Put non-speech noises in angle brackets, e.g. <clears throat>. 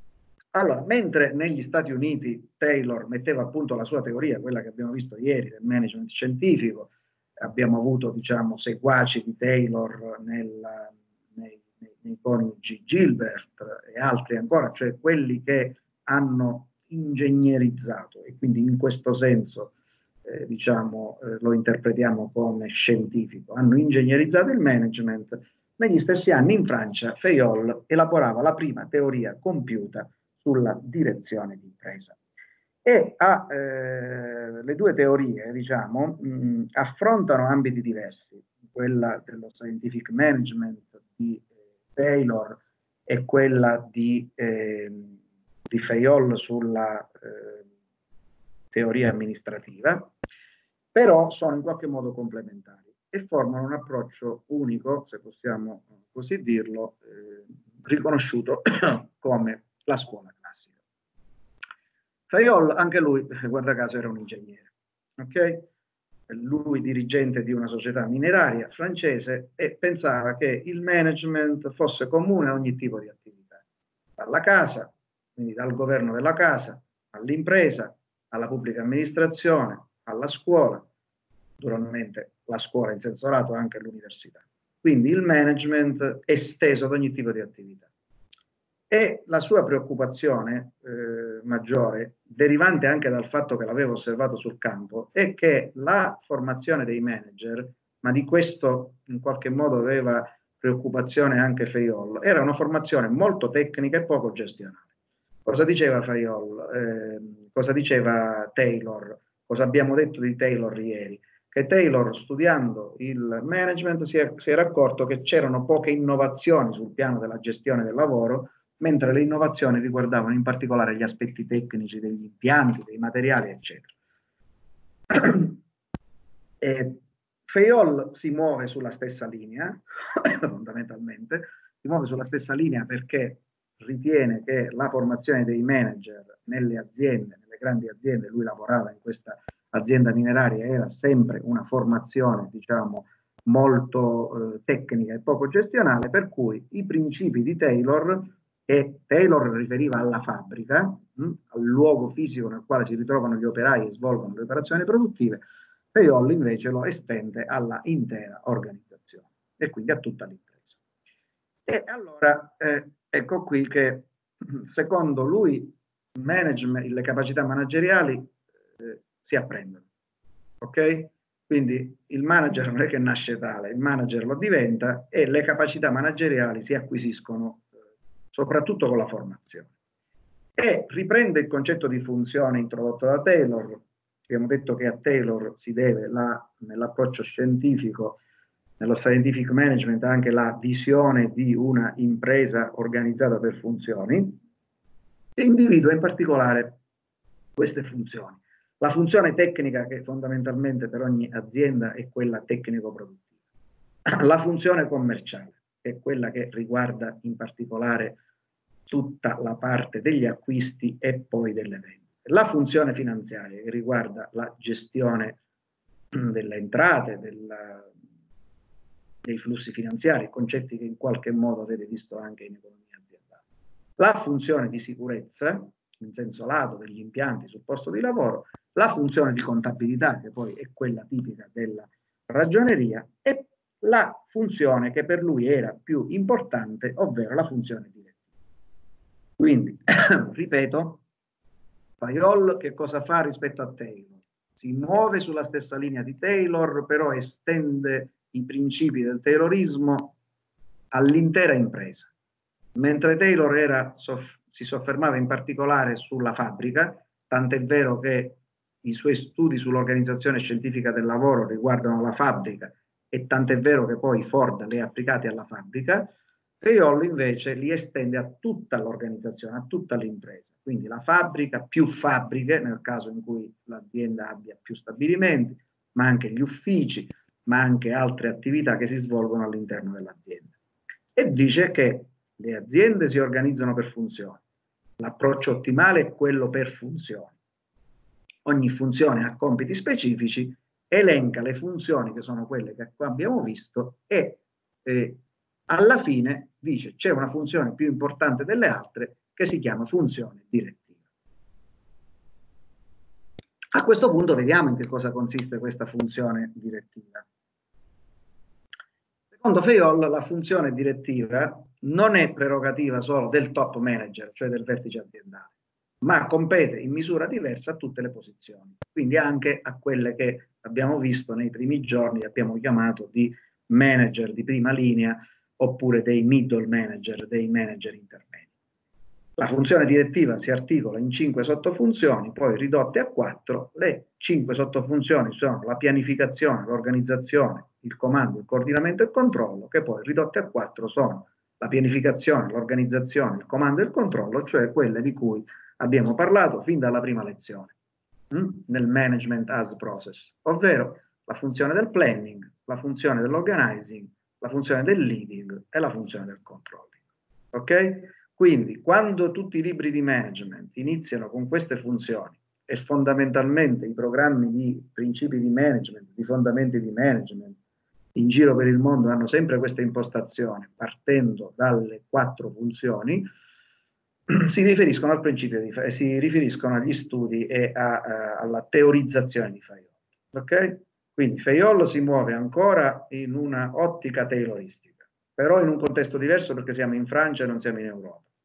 Allora, mentre negli Stati Uniti Taylor metteva appunto la sua teoria, quella che abbiamo visto ieri del management scientifico, abbiamo avuto diciamo seguaci di Taylor nel, nei, nei, nei coniugi Gilbert e altri ancora, cioè quelli che hanno ingegnerizzato e quindi in questo senso eh, diciamo eh, lo interpretiamo come scientifico, hanno ingegnerizzato il management. Negli stessi anni in Francia Fayol elaborava la prima teoria compiuta sulla direzione di impresa. E a, eh, le due teorie, diciamo, mh, affrontano ambiti diversi, quella dello scientific management di eh, Taylor e quella di, eh, di Fayol sulla eh, teoria amministrativa, però sono in qualche modo complementari e formano un approccio unico, se possiamo così dirlo, eh, riconosciuto <coughs> come la scuola classica. Fayol, anche lui, guarda caso, era un ingegnere, ok? Lui dirigente di una società mineraria francese e pensava che il management fosse comune a ogni tipo di attività, dalla casa, quindi dal governo della casa, all'impresa, alla pubblica amministrazione, alla scuola, naturalmente la scuola in senso lato anche all'università. Quindi il management esteso ad ogni tipo di attività. E la sua preoccupazione eh, maggiore, derivante anche dal fatto che l'avevo osservato sul campo, è che la formazione dei manager, ma di questo in qualche modo aveva preoccupazione anche Fayol, era una formazione molto tecnica e poco gestionale. Cosa diceva Fayol? Eh, cosa diceva Taylor? Cosa abbiamo detto di Taylor ieri? Che Taylor, studiando il management, si, è, si era accorto che c'erano poche innovazioni sul piano della gestione del lavoro, mentre le innovazioni riguardavano in particolare gli aspetti tecnici degli impianti, dei materiali, eccetera. E Fayol si muove sulla stessa linea, <coughs> fondamentalmente, si muove sulla stessa linea perché ritiene che la formazione dei manager nelle aziende, nelle grandi aziende, lui lavorava in questa azienda mineraria, era sempre una formazione, diciamo, molto eh, tecnica e poco gestionale, per cui i principi di Taylor, e Taylor riferiva alla fabbrica, mh, hm, al luogo fisico nel quale si ritrovano gli operai e svolgono le operazioni produttive, Payol invece lo estende alla intera organizzazione e quindi a tutta l'impresa. E allora eh, ecco qui che secondo lui le capacità manageriali eh, si apprendono. Ok? Quindi il manager non è che nasce tale, il manager lo diventa e le capacità manageriali si acquisiscono eh, soprattutto con la formazione. E riprende il concetto di funzione introdotto da Taylor. Abbiamo detto che a Taylor si deve la, nell'approccio scientifico, nello scientific management, anche la visione di una impresa organizzata per funzioni e individua in particolare queste funzioni. La funzione tecnica che fondamentalmente per ogni azienda è quella tecnico-produttiva. La funzione commerciale è quella che riguarda in particolare tutta la parte degli acquisti e poi delle vendite. La funzione finanziaria che riguarda la gestione delle entrate, della, dei flussi finanziari, concetti che in qualche modo avete visto anche in economia aziendale. La funzione di sicurezza, in senso lato degli impianti sul posto di lavoro, la funzione di contabilità, che poi è quella tipica della ragioneria, e la funzione che per lui era più importante, ovvero la funzione direttiva. Quindi, <coughs> ripeto, Fayol che cosa fa rispetto a Taylor? Si muove sulla stessa linea di Taylor, però estende i principi del Taylorismo all'intera impresa. Mentre Taylor era, soff si soffermava in particolare sulla fabbrica, tant'è vero che i suoi studi sull'organizzazione scientifica del lavoro riguardano la fabbrica e tant'è vero che poi Ford le ha applicate alla fabbrica, Craiollo invece li estende a tutta l'organizzazione, a tutta l'impresa. Quindi la fabbrica, più fabbriche nel caso in cui l'azienda abbia più stabilimenti, ma anche gli uffici, ma anche altre attività che si svolgono all'interno dell'azienda. E dice che le aziende si organizzano per funzioni. L'approccio ottimale è quello per funzioni ogni funzione ha compiti specifici, elenca le funzioni che sono quelle che abbiamo visto e eh, alla fine dice c'è una funzione più importante delle altre che si chiama funzione direttiva. A questo punto vediamo in che cosa consiste questa funzione direttiva. Secondo Fayol la funzione direttiva non è prerogativa solo del top manager, cioè del vertice aziendale, ma compete in misura diversa a tutte le posizioni, quindi anche a quelle che abbiamo visto nei primi giorni, abbiamo chiamato di manager di prima linea oppure dei middle manager, dei manager intermedi. La funzione direttiva si articola in cinque sottofunzioni, poi ridotte a quattro. Le cinque sottofunzioni sono la pianificazione, l'organizzazione, il comando, il coordinamento e il controllo, che poi ridotte a quattro sono la pianificazione, l'organizzazione, il comando e il controllo, cioè quelle di cui abbiamo parlato fin dalla prima lezione, hm? nel management as process, ovvero la funzione del planning, la funzione dell'organizing, la funzione del leading e la funzione del controlling. Ok? Quindi quando tutti i libri di management iniziano con queste funzioni e fondamentalmente i programmi di principi di management, di fondamenti di management in giro per il mondo hanno sempre questa impostazione partendo dalle quattro funzioni, <clears throat> si riferiscono al principio di Fayol, si riferiscono agli studi e a, a, alla teorizzazione di Fayol. Ok? Quindi Fayol si muove ancora in una ottica tayloristica, però in un contesto diverso perché siamo in Francia e non siamo in Europa.